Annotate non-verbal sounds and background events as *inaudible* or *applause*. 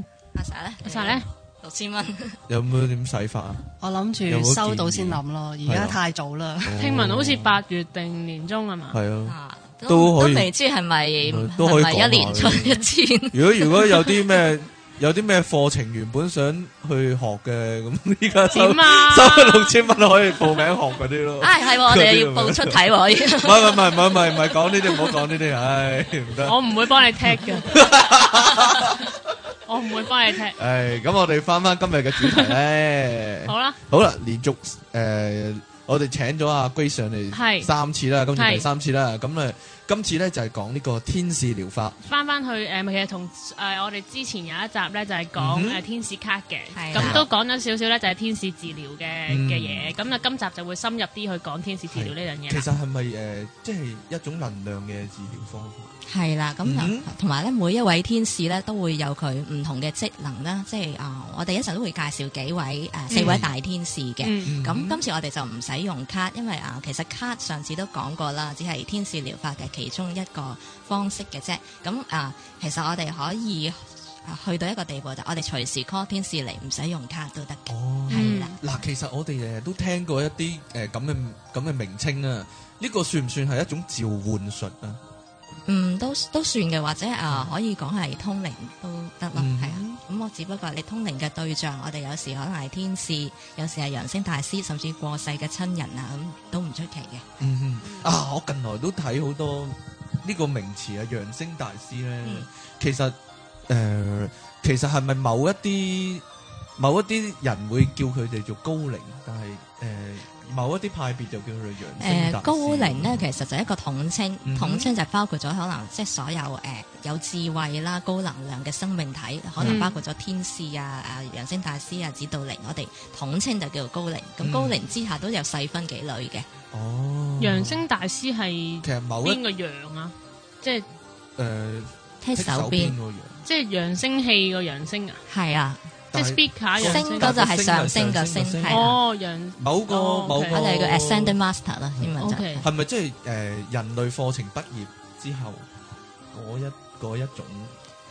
阿 Sa 咧，阿 Sa 呢六千蚊，有冇點使法啊？我有諗冇住收到建議啊先諗咯，而係啊家太早啦。聽聞好似八月定年中係嘛？哦係啊。啊都都可以都未知係咪都可係以咪講下一年出一千？ *laughs* 如果如果有啲咩 *laughs* 有啲咩課程原本想去學 *laughs* 嘅，咁依家收點啊？收咗六千蚊可以報名學嗰啲咯。唉，哎係喎，我哋又要報出體喎可以。唔係唔係唔係唔係唔係講呢啲，唔好講呢啲，唉唔得。我唔會幫你踢嘅， *laughs* 我唔會幫你踢。唉，咁我哋翻翻今日嘅主題咧。 *laughs* 好啦，好啦，連續诶、呃我哋請咗阿 Grace 上嚟係三次啦，今次第係三次啦。咁咧，今次咧就係講呢個天使療法，翻翻去誒，呃其實同誒我哋之前有一集咧，就係嗯講哼誒天使卡嘅，係啊咁都講咗少少咧，就係天使治療嘅嗯嘅嘢。咁啊，今集就會深入啲去講天使治療呢樣嘢其啦。實係咪诶，即係一種能量嘅治療方法？係啦，咁嗯同埋咧，每一位天使咧都會有佢唔同嘅職能啦，即係啊、我哋一陣都會介紹幾位啊、四位大天使嘅。嗯，咁、今次我哋就唔使用卡，因為啊、其實卡上次都講過啦，只係天使療法嘅其中一個方式嘅啫。咁啊、其實我哋可以啊去到一個地步，就我哋隨時 call 天使嚟，唔使用卡都得嘅。哦，係啦，嗱，其實我哋诶都聽過一啲诶咁嘅咁嘅名稱啊，呢、個算唔算係一種召喚術啊？嗯，都都算嘅，或者啊、可以講係通靈都得咯，嗯係啊、咁我只不過係你通靈嘅對象，我哋有時可能係天使，有時係揚升大師，甚至過世嘅親人啊，咁都唔出奇嘅。嗯哼，啊，我近來都睇好多呢個名詞啊，揚升大師咧，嗯其實誒、呃其實係咪某一啲某一啲人會叫佢哋做高齡，但係诶、誒某一啲派別就叫佢做誒、陽性達高士齡咧，其實就係一個統稱，嗯哼統稱就包括咗可能即係所有誒、有智慧啦、高能量嘅生命體，可能嗯包括咗天使啊、啊揚升大師啊、指導靈，我哋統稱就叫做高齡。咁嗯高齡之下都有細分幾類嘅，哦，揚升大師係其實某一邊個揚啊？即係诶聽手邊邊個陽，即係揚聲器個揚聲啊，係啊，即但係係 speaker 但揚升聲嗰但就係上升上嘅升升嘅升，係啊，哦揚某個哦某 OK 個我哋叫 ascended master 啦，英文就 OK 係咪即係诶人類課程畢業之後嗰一嗰一種？